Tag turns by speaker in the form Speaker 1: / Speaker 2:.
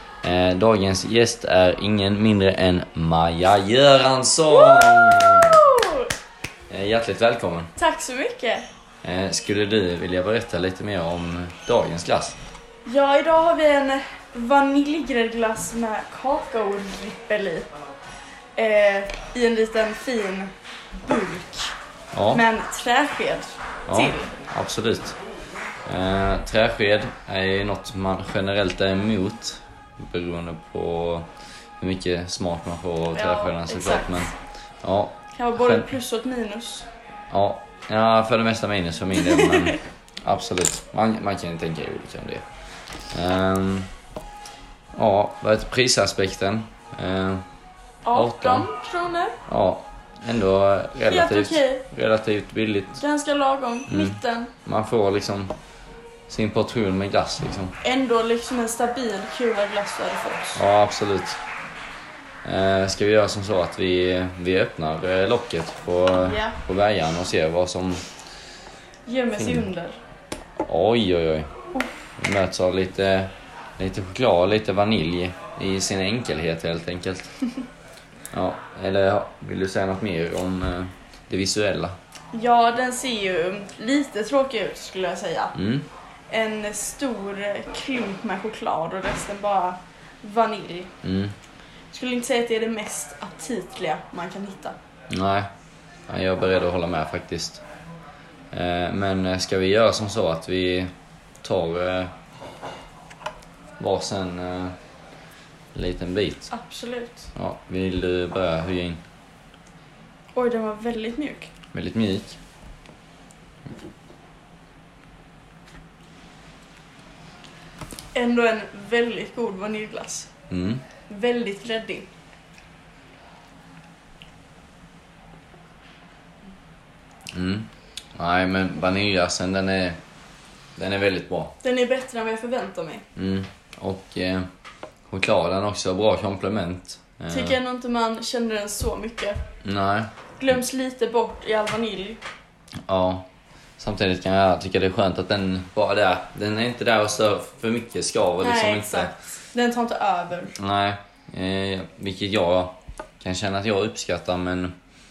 Speaker 1: Eh, dagens gäst är ingen mindre än Maja Göransson! Eh, hjärtligt välkommen.
Speaker 2: Tack så mycket!
Speaker 1: Eh, skulle du vilja berätta lite mer om dagens glass?
Speaker 2: Ja, idag har vi en vaniljgräddglass med kakaodrippel i. Eh, I en liten fin burk
Speaker 1: Ja,
Speaker 2: med en träsked
Speaker 1: ja
Speaker 2: till.
Speaker 1: absolut. Eh, träsked är ju något man generellt är emot beroende på hur mycket smak man får av träskeden såklart.
Speaker 2: exakt.
Speaker 1: Men, ja,
Speaker 2: Kan vara både
Speaker 1: Själv-
Speaker 2: plus och ett minus.
Speaker 1: Ja, ja för det mesta minus för min del. Men absolut, man, man kan ju tänka olika om det. Ehm, ja, vad heter prisaspekten? Ehm,
Speaker 2: 18
Speaker 1: Åttan.
Speaker 2: kronor.
Speaker 1: ja, ändå
Speaker 2: Helt
Speaker 1: relativt, Mm.
Speaker 2: okej.
Speaker 1: relativt billigt.
Speaker 2: Ganska lagom. Mitten.
Speaker 1: Man får liksom sin portion med glass liksom.
Speaker 2: Ändå liksom en stabil kula glass du hade fått.
Speaker 1: Ja, absolut. Ehm, ska vi göra som så att vi, vi öppnar eh, locket på,
Speaker 2: Ja.
Speaker 1: på bärgaren och ser vad som...
Speaker 2: Gömmer sig
Speaker 1: Fin.
Speaker 2: under.
Speaker 1: Oj, oj, oj. Vi möts av lite, lite choklad och lite vanilj i sin enkelhet helt enkelt. Ja, eller vill du säga något mer om eh, det visuella?
Speaker 2: Ja, den ser ju lite tråkig ut skulle jag säga.
Speaker 1: Mm.
Speaker 2: en stor klump med choklad och resten bara vanilj.
Speaker 1: Mm.
Speaker 2: Skulle inte säga att det är det mest aptitliga man kan hitta.
Speaker 1: Nej, Ja, jag är beredd att hålla med faktiskt. Eh, Men eh, ska vi göra som så att vi tar eh, varsin eh, liten bit?
Speaker 2: Absolut.
Speaker 1: Ja, vill du börja höja in?
Speaker 2: Oj, den var väldigt mjuk.
Speaker 1: Väldigt mjuk.
Speaker 2: Ändå en väldigt god vaniljglass.
Speaker 1: Mm.
Speaker 2: Väldigt gräddig.
Speaker 1: Mm. Nej, men vaniljglassen den är, den är väldigt bra.
Speaker 2: Den är bättre än vad jag förväntar mig.
Speaker 1: Mm. Och eh, chokladen också, bra komplement. Eh,
Speaker 2: Tycker ändå inte man känner den så mycket.
Speaker 1: Nej,
Speaker 2: Glöms lite bort i all vanilj.
Speaker 1: ja. Samtidigt kan jag tycka det är skönt att den bara är där. Den är inte där och stör för mycket skaver liksom
Speaker 2: Nej,
Speaker 1: inte.
Speaker 2: exakt. Den tar inte över.
Speaker 1: Nej, eh, vilket jag kan känna att jag uppskattar men